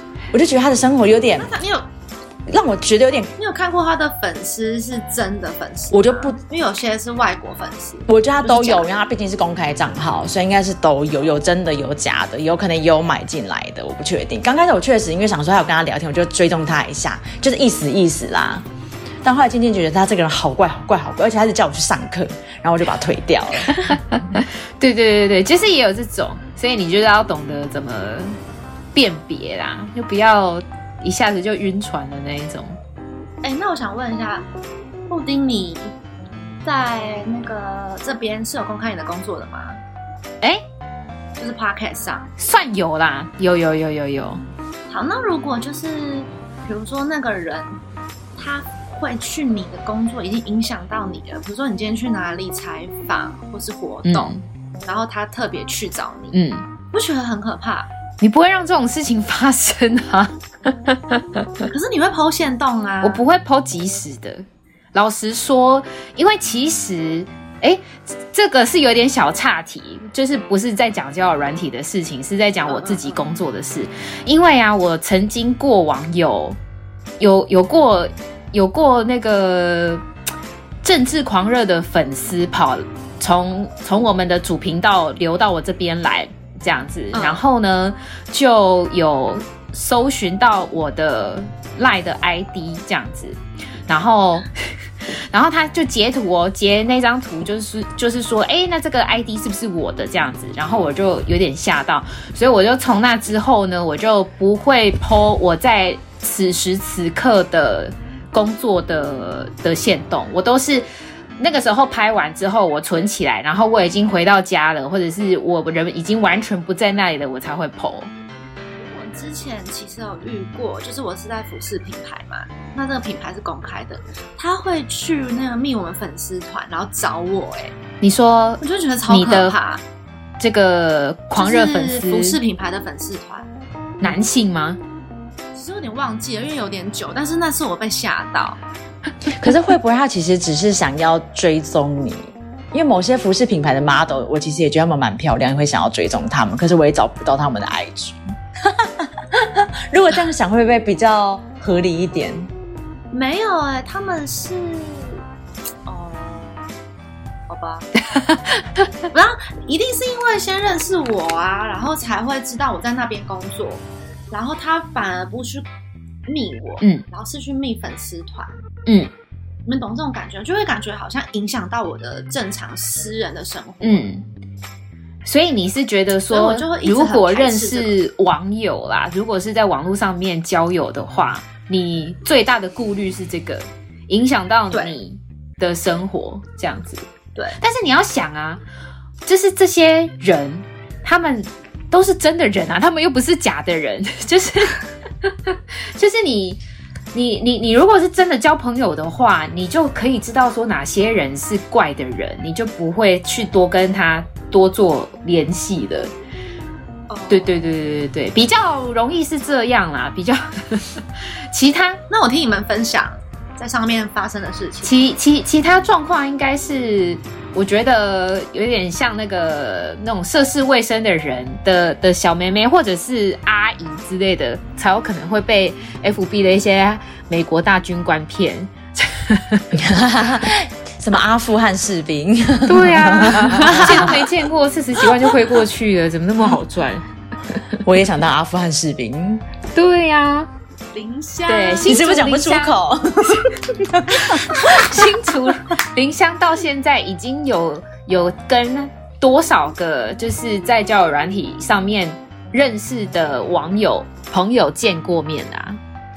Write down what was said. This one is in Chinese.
我就觉得他的生活有点那他你有让我觉得有点，你有看过他的粉丝是真的粉丝吗？我就不因为有些是外国粉丝，我觉得他都就有，是假的因为他毕竟是公开账号，所以应该是都有，有真的有假的，有可能也有买进来的，我不确定。刚开始我确实因为想说还有跟他聊天，我就追踪他一下，就是意思意思啦。但后来渐渐觉得他这个人好怪，好怪，好怪，而且他是叫我去上课，然后我就把他推掉了。对对对对，其实也有这种，所以你就是要懂得怎么辨别啦，就不要一下子就晕船的那一种。哎、那我想问一下，布丁你在那个这边是有公开你的工作的吗？哎，就是 podcast 上。算有啦，有有有有有，好，那如果就是比如说那个人他会去你的工作已经影响到你了，比如说你今天去哪里采访或是活动，嗯然后他特别去找你，嗯，不觉得很可怕？你不会让这种事情发生啊，可是你会剖线洞啊， 我不会剖即时的。老实说，因为其实。哎，这个是有点小岔题，就是不是在讲交友软体的事情，是在讲我自己工作的事。因为啊，我曾经过往有有有过有过那个嘖政治狂热的粉丝跑从从我们的主频道流到我这边来这样子，嗯然后呢就有搜寻到我的赖的 ID 这样子，然后。 然后他就截图哦，截那张图就是就是说，哎，那这个 ID 是不是我的这样子？然后我就有点吓到，所以我就从那之后呢，我就不会 PO 我在此时此刻的工作的的线动，我都是。那个时候拍完之后，我存起来，然后我已经回到家了，或者是我人已经完全不在那里了，我才会 PO。我之前其实有遇过，就是我是在服饰品牌嘛，那这个品牌是公开的，他会去那个密我们粉丝团，然后找我、哎，你说我就觉得超你的可怕。这个狂热粉就是服饰丝品牌的粉丝团，男性吗？其实有点忘记了，因为有点久，但是那次我被吓到。 可是会不会他其实只是想要追踪你？因为某些服饰品牌的 model，我其实也觉得他们蛮漂亮，会想要追踪他们，可是我也找不到他们的 IG。如果这样想，会不会比较合理一点？没有哎、他们是哦，好 吧，然后一定是因为先认识我啊，然后才会知道我在那边工作，然后他反而不去密我，嗯，然后是去密粉丝团，嗯，你们懂这种感觉，就会感觉好像影响到我的正常私人的生活。，嗯，所以你是觉得所以说我就会，一直如很果认排斥这个识网友啦，如果是在网络上面交友的话，你最大的顾虑是这个影响到对你的生活这样子。对，但是你要想啊，就是这些人，他们都是真的人啊，他们又不是假的人， 就是就是你。你你你如果是真的交朋友的话，你就可以知道说哪些人是怪的人，你就不会去多跟他多做联系了。哦对。对对对对对，比较容易是这样啦，比较 其他那我听你们分享在上面发生的事情。其其其他状况应该是，我觉得有点像那个那种涉世未深的人的的小妹妹或者是阿姨之类的，才有可能会被 FB 的一些美国大军官骗。什么阿富汗士兵， 对啊，见都没见过，四十几万就挥过去了，怎么那么好赚？我也想当阿富汗士兵，对呀、林香，对新你是不是讲不出口？新竹林香到现在已经有有跟多少个就是在交友软体上面认识的网友朋友见过面啊？